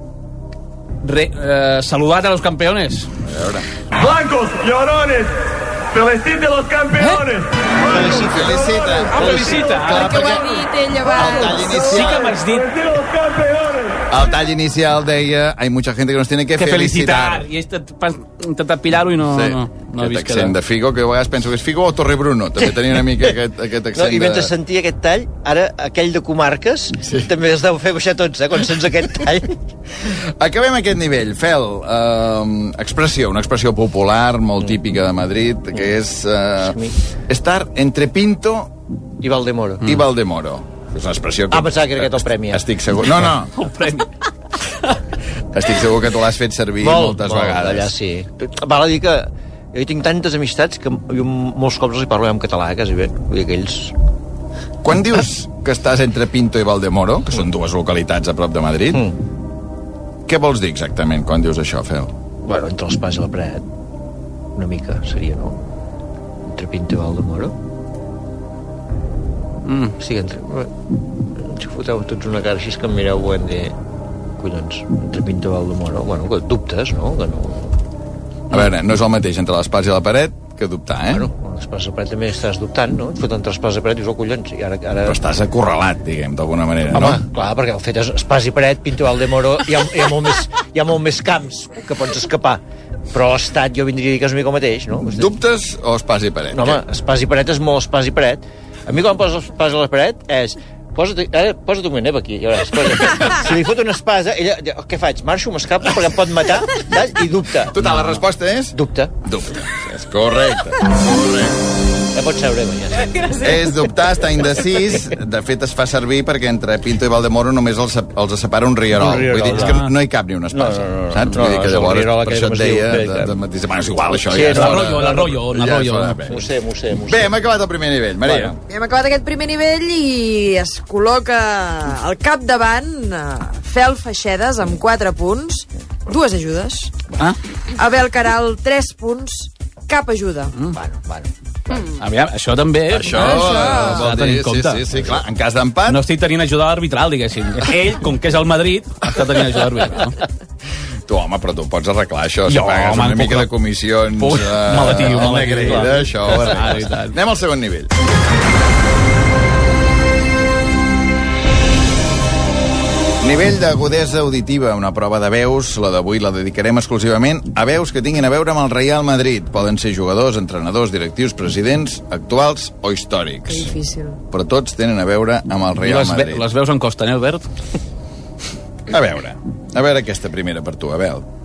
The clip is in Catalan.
Re, eh, saludad a los campeones. Blancos, llorones. Felicite a los campeones. Felicita. Ah, felicita. Ai, Clar, Que ho ha perquè dit ell el abans. tall Sí que inicial, m'has dit Felicite a los campeones. el tall inicial deia hay mucha gente que nos tiene que, que felicitar. felicitar. I he estat pas- intentat pillar-ho i no, Sí. no, no he aquest vist que... accent de Figo, que a vegades penso que és Figo o Torrebruno. També tenia una mica aquest, aquest No, accent I mentre de... sentia aquest tall, ara aquell de comarques sí. també es deu fer baixar tots, eh, quan sents aquest tall. Acabem aquest nivell. Fel, eh, expressió, una expressió popular Mm. molt típica de Madrid, que és eh, estar entre Pinto I Valdemoro. Mm. i Valdemoro. És una expressió que... Ah, pensava que era aquest el premi, eh? Estic segur... No, no, El premi. estic segur que tu l'has fet servir moltes vegades. Allà sí. Val a dir que jo hi tinc tantes amistats que jo molts cops els hi parlo en català, quasi bé. Vull dir que ells... Quan dius que estàs entre Pinto i Valdemoro, que són dues localitats a prop de Madrid, mm. què vols dir exactament quan dius això, Fel? Hmm. Bueno, entre els pas i la paret, una mica seria, no? Entre Pinto i Valdemoro. Mm. Sí, entre... eh, Si foteu tots una cara així és que em mireu ho hem de... Collons, entre Pinto i Valdemoro. Bueno, que dubtes, no? Que no... A veure, no és el mateix entre l'espasa i la paret que dubtar, eh? Bueno, un traspàs de paret també estàs dubtant, no? Et foten traspàs de paret i dius, oh, collons, i ara... ara... Però estàs acorralat, diguem, d'alguna manera, Home, no? clar, perquè el fet és espàs i paret, Pinto Valdemoro, hi ha, hi, ha molt més, hi ha molt més camps que pots escapar. Però l'estat jo vindria a dir que és una mica el mateix, no? Dubtes o espasa i paret? No, home, espàs i paret és molt espàs i paret. A mi quan poso espàs a la paret és... Posa't, ara, posa't un minut aquí, ja veuràs. posa't. Si li fot una espasa, ella... diu, "Oh, Què faig? Marxo, m'escapo, perquè em pot matar? Saps? I dubta. Total, la resposta és... Dubta. Dubte. És correcte. correcte. Ja pots seure, ja. És dubtar, estar indecís. De fet, es fa servir perquè entre Pinto i Valdemoro només els, sep- els separa un rierol. Un rierol, Vull dir, és clar. que no hi cap ni una espasa. No, no, no, no. saps? No, Vull no, dir que és un llavors, rierol per aquell això que et es diu, deia... bé, De, clar. de, de, de, és igual, això Sí, ja. és no, hora. l'arroyo, l'arroyo, Ja és l'arroyo. hora, bé. M'ho sé, m'ho sé, m'ho sé. Bé, hem acabat el primer nivell, Maria. Bueno. Hem acabat aquest primer nivell i es col·loca al capdavant eh, Fel Feixedes amb 4 punts, dues ajudes. Ah? Abel Caral, 3 punts, cap ajuda. Bueno, bueno. Aviam, això també... eh, Això, s'ha eh, de vol tenir dir, en sí, compte. sí, sí, clar, en cas d'empat, No no. estic tenint ajuda arbitral, diguéssim. Ell, com que és el Madrid, està tenint ajuda arbitral. No? tu, home, però tu pots arreglar això, si Jo, pagues home, una em mica puc- de comissions... Puc- me la tiro, me la tiro, alegrida, clar. Això, ho Ah, arregles. i tant. Anem al segon nivell. Nivell d'agudesa auditiva, una prova de veus. La d'avui la dedicarem exclusivament a veus que tinguin a veure amb el Real Madrid. Poden ser jugadors, entrenadors, directius, presidents, actuals o Que històrics. difícil. Però tots tenen a veure amb el Real Les, ve, Madrid. les veus en costa, eh, Albert? A veure, a veure aquesta primera per tu, Abel.